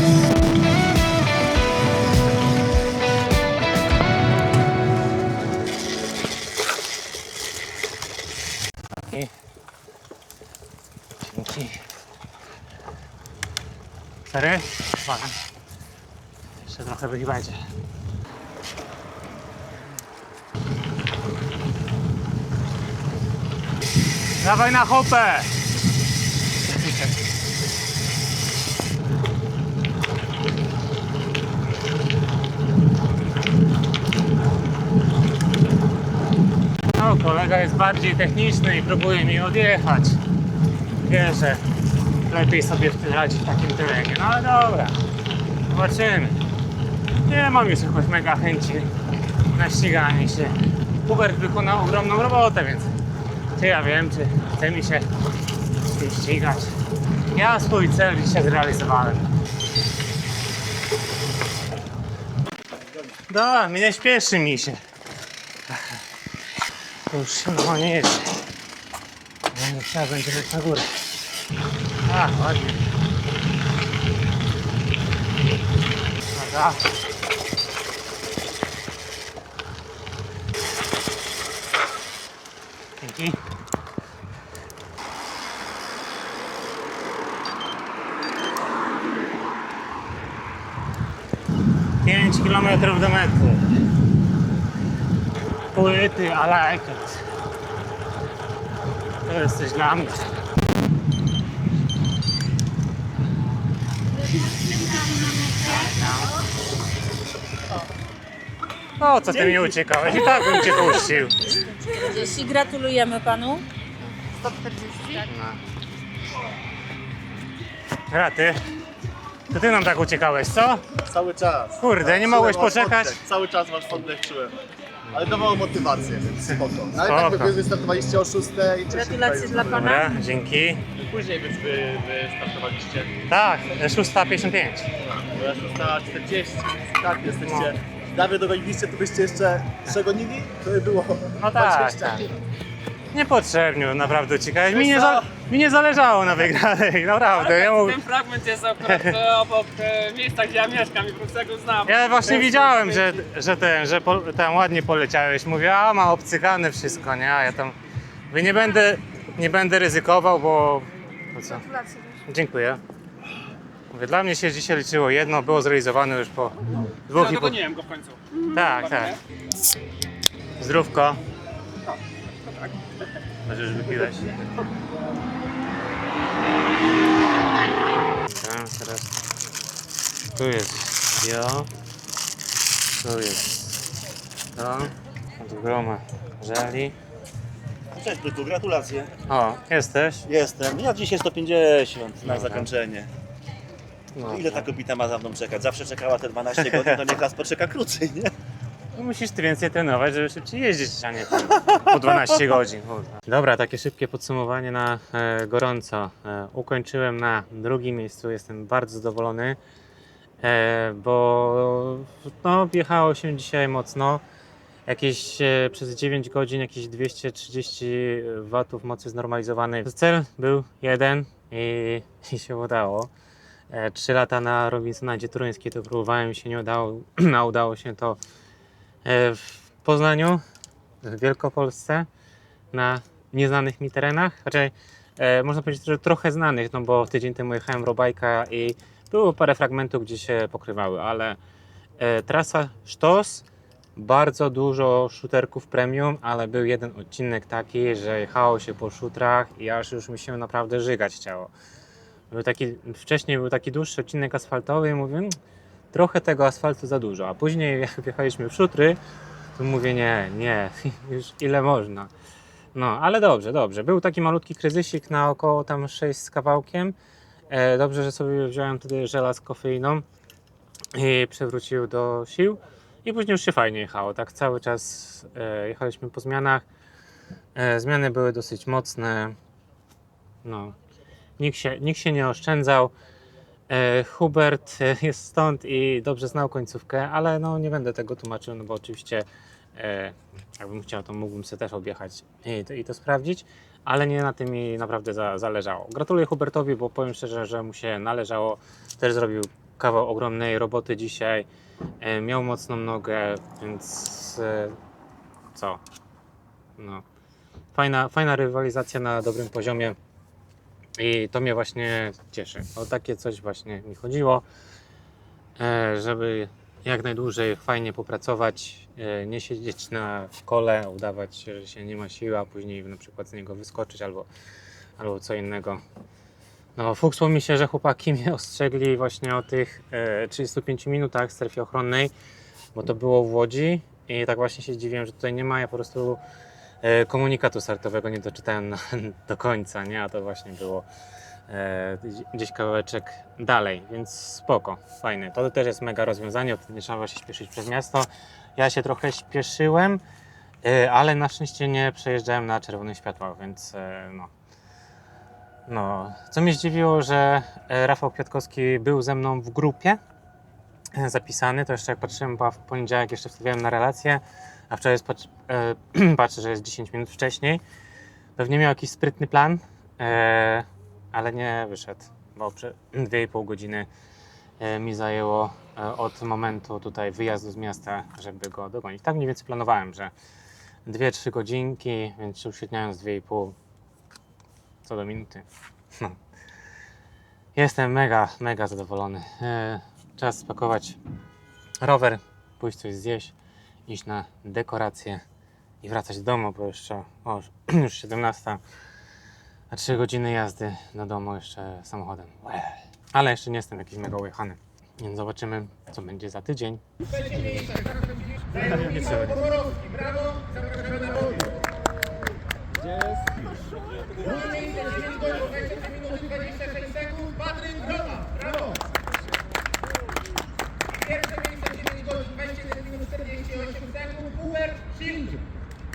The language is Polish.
I... Dzięki. Cztery? Dwa. Jeszcze trochę będzie. Dawaj na hopę! No, kolega jest bardziej techniczny i próbuje mi odjechać. Wie, że lepiej sobie radzi w takim terenie. No ale dobra, zobaczymy. Nie mam już jakoś mega chęci na ściganie się. Hubert wykonał ogromną robotę, więc czy ja wiem, czy chce mi się ścigać. Ja swój cel dzisiaj zrealizowałem. Da, mnie śpieszy mi się. Już się normalnie jedzie. Będę trzeba będzie leć na górę. A, ładnie. Dobra. Dzięki. Pięć 5 km do mety. Płyty, like it. To jest coś dla mnie. O, co ty mi uciekałeś? I tak bym cię puścił. 40. Gratulujemy panu. Raty. To ty nam tak uciekałeś, co? Cały czas. Kurde, nie Czułem mogłeś wasz poczekać? oddech. Cały czas wasz oddech czułem. Ale dawało motywację, więc spoko. No, ale Spoko. tak wy wystartowaliście o 6. Gratulacje dla pana. Dobra, dzięki. Później wy, wy, wystartowaliście. Tak, 655. Bo ja 640. Tak, jesteście. Dawniej dogoniliście, to byście jeszcze przegonili? To by było. No tak, 20. Niepotrzebnie naprawdę uciekałeś. Mi nie, za, mi nie zależało na wygranej, naprawdę. Ja, mów, Ten fragment jest akurat e, obok e, miejsca, gdzie ja mieszkam i po prostu go znam. ja właśnie Więc- widziałem, że, że ten, że po, tam ładnie poleciałeś. Mówię, a ma obcykane wszystko, nie? A ja tam mówię, nie będę, nie będę ryzykował, bo... Po co? Dziękuję. Mówię, dla mnie się dzisiaj liczyło jedno, było zrealizowane już po dwóch Ja i po... dogoniłem go w końcu. Tak, tak. Zdrówko. Już wypiłeś? Dobra, teraz tu jest bio, tu jest to, od groma żeli. Cześć Byku, gratulacje. O, jesteś? Jestem. Ja dzisiaj 150 na zakończenie. No, Ile ta kobieta ma za mną czekać? Zawsze czekała te 12 godzin, to niech raz poczeka krócej, nie? No musisz ty więcej trenować, żeby szybciej jeździć, a nie po 12 godzin. Dobra, takie szybkie podsumowanie na e, gorąco. E, ukończyłem na drugim miejscu, jestem bardzo zadowolony, e, bo no, wjechało się dzisiaj mocno. Jakieś e, przez 9 godzin jakieś 230 watów mocy znormalizowanej. Cel był jeden i, i się udało. E, Trzy lata na Robinsonadzie Turyńskiej to próbowałem, się nie udało, a udało się to w Poznaniu, w Wielkopolsce, na nieznanych mi terenach. Raczej e, można powiedzieć, że trochę znanych, no bo tydzień temu jechałem Robajka i było parę fragmentów, gdzie się pokrywały, ale e, trasa Sztos, bardzo dużo shooterków premium, ale był jeden odcinek taki, że jechało się po szutrach i aż już mi się naprawdę żygać chciało. Był taki, wcześniej był taki dłuższy odcinek asfaltowy i mówię, "Mm, trochę tego asfaltu za dużo, a później jak wjechaliśmy w szutry, to mówię nie, nie, już ile można. No, ale dobrze, dobrze. Był taki malutki kryzysik na około tam 6 z kawałkiem. E, dobrze, że sobie wziąłem wtedy żela z kofeiną i przewrócił do sił. I później już się fajnie jechało, tak cały czas e, jechaliśmy po zmianach. E, zmiany były dosyć mocne. No, nikt się, nikt się nie oszczędzał. E, Hubert e, jest stąd i dobrze znał końcówkę, ale no nie będę tego tłumaczył, no bo oczywiście e, jakbym chciał, to mógłbym sobie też objechać i to, i to sprawdzić, ale nie na tym mi naprawdę za, zależało. Gratuluję Hubertowi, bo powiem szczerze, że mu się należało. Też zrobił kawał ogromnej roboty dzisiaj. E, miał mocną nogę, więc e, co? No. Fajna, fajna rywalizacja na dobrym poziomie. I to mnie właśnie cieszy. O takie coś właśnie mi chodziło, e, żeby jak najdłużej fajnie popracować, e, nie siedzieć na kole, udawać, że się nie ma siły, a później na przykład z niego wyskoczyć albo, albo co innego. No, fuksło mi się, że chłopaki mnie ostrzegli właśnie o tych e, 35 minutach w strefie ochronnej, bo to było w Łodzi i tak właśnie się zdziwiłem, że tutaj nie ma. Ja po prostu e, komunikatu startowego nie doczytałem na, do końca, nie? A to właśnie było e, gdzieś kawałeczek dalej, więc spoko, fajne. To też jest mega rozwiązanie, nie trzeba się śpieszyć przez miasto. Ja się trochę śpieszyłem, e, ale na szczęście nie przejeżdżałem na czerwonych światłach, więc e, no. No, co mnie zdziwiło, że e, Rafał Kwiatkowski był ze mną w grupie e, zapisany, to jeszcze jak patrzyłem, była w poniedziałek, jeszcze wstawiałem na relację, a wczoraj jest, e, patrzę, że jest 10 minut wcześniej. Pewnie miał jakiś sprytny plan, e, ale nie wyszedł, bo prze- 2,5 godziny e, mi zajęło e, od momentu tutaj wyjazdu z miasta, żeby go dogonić. Tak mniej więcej planowałem, że 2-3 godzinki, więc uśredniając 2,5 co do minuty. No. Jestem mega, mega zadowolony. E, Czas spakować rower, pójść coś zjeść, iść na dekoracje i wracać do domu, bo jeszcze o, już 17, a 3 godziny jazdy do domu jeszcze samochodem. Ale jeszcze nie jestem jakiś mega ujechany, więc zobaczymy, co będzie za tydzień. Pierwsze Uber Silvio.